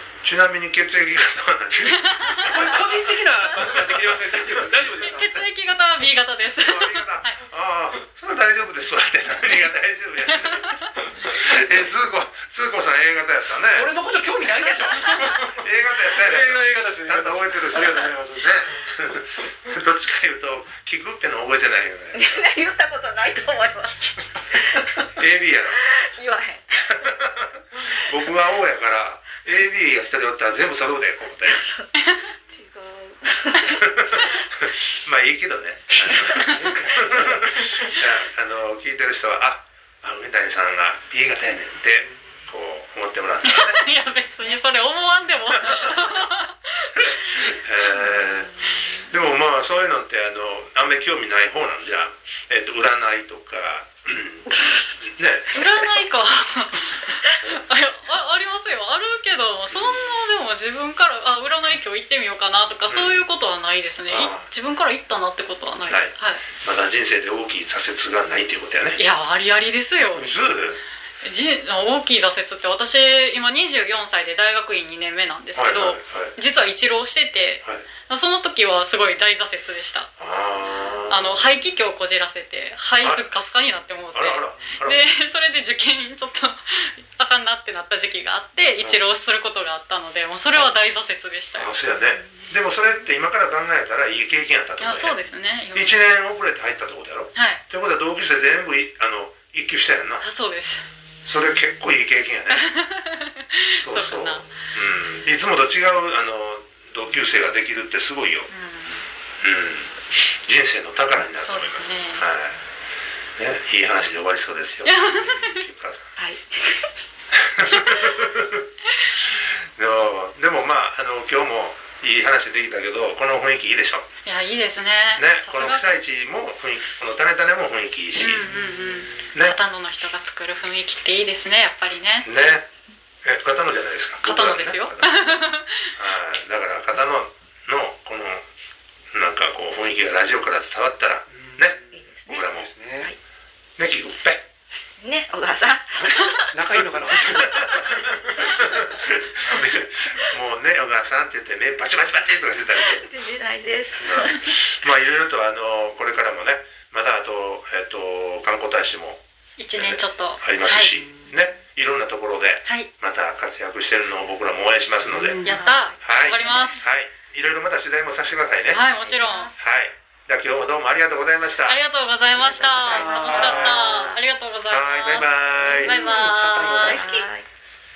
ちなみに血液型は何 これ個人的な話はできません大丈夫大丈夫でです血か液型は B 型ですああー、それは大丈夫ですわって何が大丈夫やねんえ、つうこ、つうこさん A 型やったね。俺のこと興味ないでしょ A 型や ったやね。映ちゃんと覚えてるし。ありがとうございますね。 どっちか言うと、聞くっての覚えてないよね。 言ったことないと思います AB やろ。言わへん僕は O やから、AB が一人おったら全部揃うで、こうって。違う まあいいけどね。 あの、聞いてる人は、あ、あの、梅谷さんが B 型やねんって、こう思って もらったらね。 いや別にそれ思わんでもえーでもまあそういうのってあのあんまり興味ない方なんじゃ、えっと占いとか、うんね占 いかあいやあありますよあるけどそんなでも自分からあ占い今日行ってみようかなとか、うんそういうことはないですねいあー自分から行ったなってことはないです、はいまだ人生で大きい挫折がないっていうことやい、ね。やありありですよずーじ大きい挫折って私今24歳で大学院2年目なんですけはいど、はいはい実は一浪しててはい。その時はすごい大挫折でしたあーあの肺気胸こじらせて肺あすっかすかになってもうてあらあらあら。でそれで受験ちょっとあかんなってなった時期があって一浪することがあったのでもうそれは大挫折でしたあよそうやね。でもそれって今から考えたらいい経験やったっいてやことそうね。ですね一年遅れて入ったってことやろ。はいということは同級生全部いあの一級したやんな。あそうですそれ結構いい経験やね。そうそうそう。かなうん。いつもと違うあの同級生ができるってすごいよ。 うんうん。人生の宝になると思いまそうす。ですねはい。ね、いい話で終わりそうですよ。いや菊川さん はいでもでもまああの今日もいい話できたけどこの雰囲気いいでしょいやいいですねねさすこのが草市も雰囲気この種種も雰囲気いいし、うんうんうんね片野の人が作る雰囲気っていいですねやっぱりねねえ片野じゃないですか片野で すよ僕らねはいだから片野のこのなんかこう雰囲気がラジオから伝わったらねいいです僕らね。もでねすね。聞くっ ぺね、小川さん。 仲いいのかな。もうね小川さんって言ってねバチバチバチとかしてたりして全然ないです。まあいろいろとあのこれからもねまたあと,、えっと観光大使も一年ちょっとありますし、ねいろんなところではい、はまいた活躍してるのを僕らも応援しますので、うんやっはたい、頑張りますはい、いろいろまた取材もさせてくださいね。はい、はいもちろんあじゃあ今日もどうもありがとうございました。りがとうございましたありがとう楽ごしざいますはい、かったありがとうございま